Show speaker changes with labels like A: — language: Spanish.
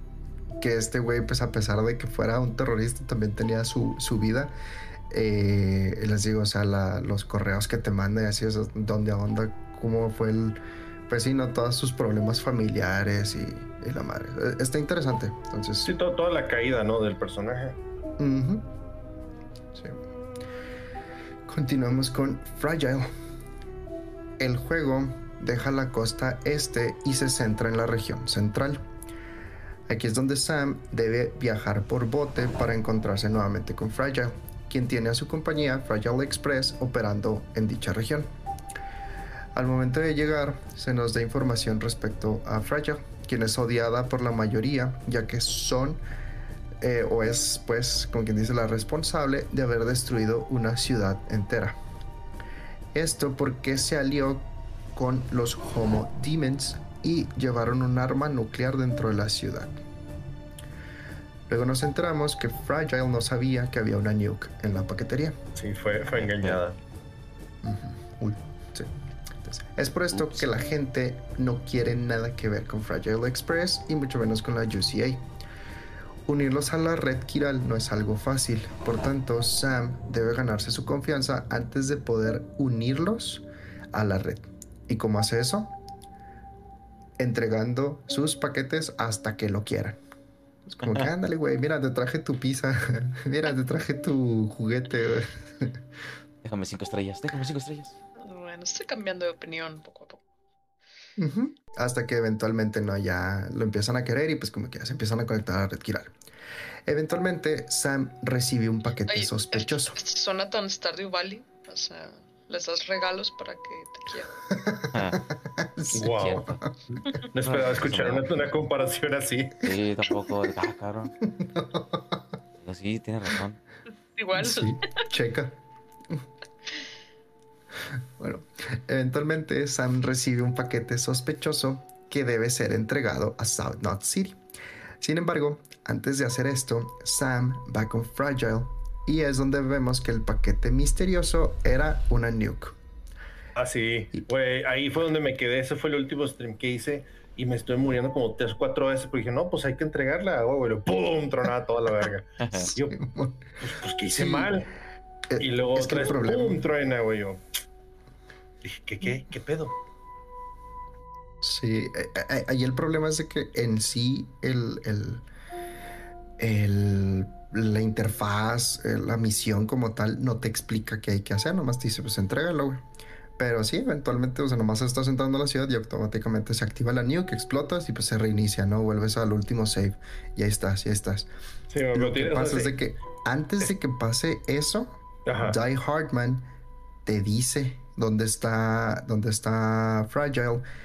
A: que este güey, pues a pesar de que fuera un terrorista, también tenía su, su vida. Eh, les digo, o sea, la- los correos que te manda y así, es donde onda, cómo fue el, pues sí, no, todos sus problemas familiares y, y la madre. Eh, Está interesante. Entonces,
B: Sí, to- toda la caída, ¿no? Del personaje.
A: Sí. Continuamos con Fragile. El juego deja la costa este y se centra en la región central. Aquí es donde Sam debe viajar por bote para encontrarse nuevamente con Fragile, quien tiene a su compañía Fragile Express operando en dicha región. Al momento de llegar, se nos da información respecto a Fragile, quien es odiada por la mayoría, ya que son eh, o es, pues, como quien dice, la responsable de haber destruido una ciudad entera. Esto porque se alió con los Homo Demons y llevaron un arma nuclear dentro de la ciudad. Luego nos enteramos que Fragile no sabía que había una nuke en la paquetería.
B: Sí, fue, fue engañada.
A: Ujú. Uy, sí. Entonces, es por esto que la gente no quiere nada que ver con Fragile Express y mucho menos con la UCA. Unirlos a la red Kiral no es algo fácil, por tanto Sam debe ganarse su confianza antes de poder unirlos a la red. ¿Y cómo hace eso? Entregando sus paquetes hasta que lo quieran. Es como que ándale, güey, mira, te traje tu pizza, mira, te traje tu juguete. güey".
C: Déjame cinco estrellas, déjame cinco estrellas.
D: Bueno, estoy cambiando de opinión poco a poco.
A: Hasta que eventualmente no ya lo empiezan a querer y pues como que ya se empiezan a conectar a la red Kiral. Eventualmente Sam recibe un paquete
D: Oye,
A: sospechoso.
D: Suena tan Stardew Valley. O sea, les das regalos para que te quieran.
C: Ah,
A: Sí.
B: Wow.
C: cierto.
B: No esperaba
C: Ah,
B: escuchar una,
C: no.
B: una comparación así.
C: Sí, tampoco. Ah, cabrón. Digo, sí, tienes razón.
D: Igual.
A: Sí, checa. Bueno, eventualmente Sam recibe un paquete sospechoso que debe ser entregado a South Knot City. Sin embargo, antes de hacer esto, Sam va con Fragile y es donde vemos que el paquete misterioso era una nuke.
B: Ah, sí. Güey, ahí fue donde me quedé. Ese fue el último stream que hice. Y me estoy muriendo como tres o cuatro veces. Porque dije, no, pues hay que entregarla. Oh, güey, ¡pum! Tronaba toda la verga. Yo, pues, pues que hice
A: Sí.
B: mal.
A: Eh,
B: Y luego
A: es que
B: otra
A: el
B: vez,
A: problema-
B: ¡pum! Truena, güey. Yo dije, ¿qué, qué, qué pedo?
A: Sí, eh, eh, ahí el problema es de que en sí el, el, el- la interfaz, eh, la misión como tal, no te explica qué hay que hacer, nomás te dice, pues entrégalo, güey. Pero sí, eventualmente, o sea, nomás estás entrando a la ciudad y automáticamente se activa la nuke, explotas y pues se reinicia, ¿no? Vuelves al último save y ahí estás, y ahí estás.
B: Sí, pero
A: Lo que pasa es de que antes de que pase eso,
B: Ajá.
A: Die Hardman te dice dónde está, dónde está Fragile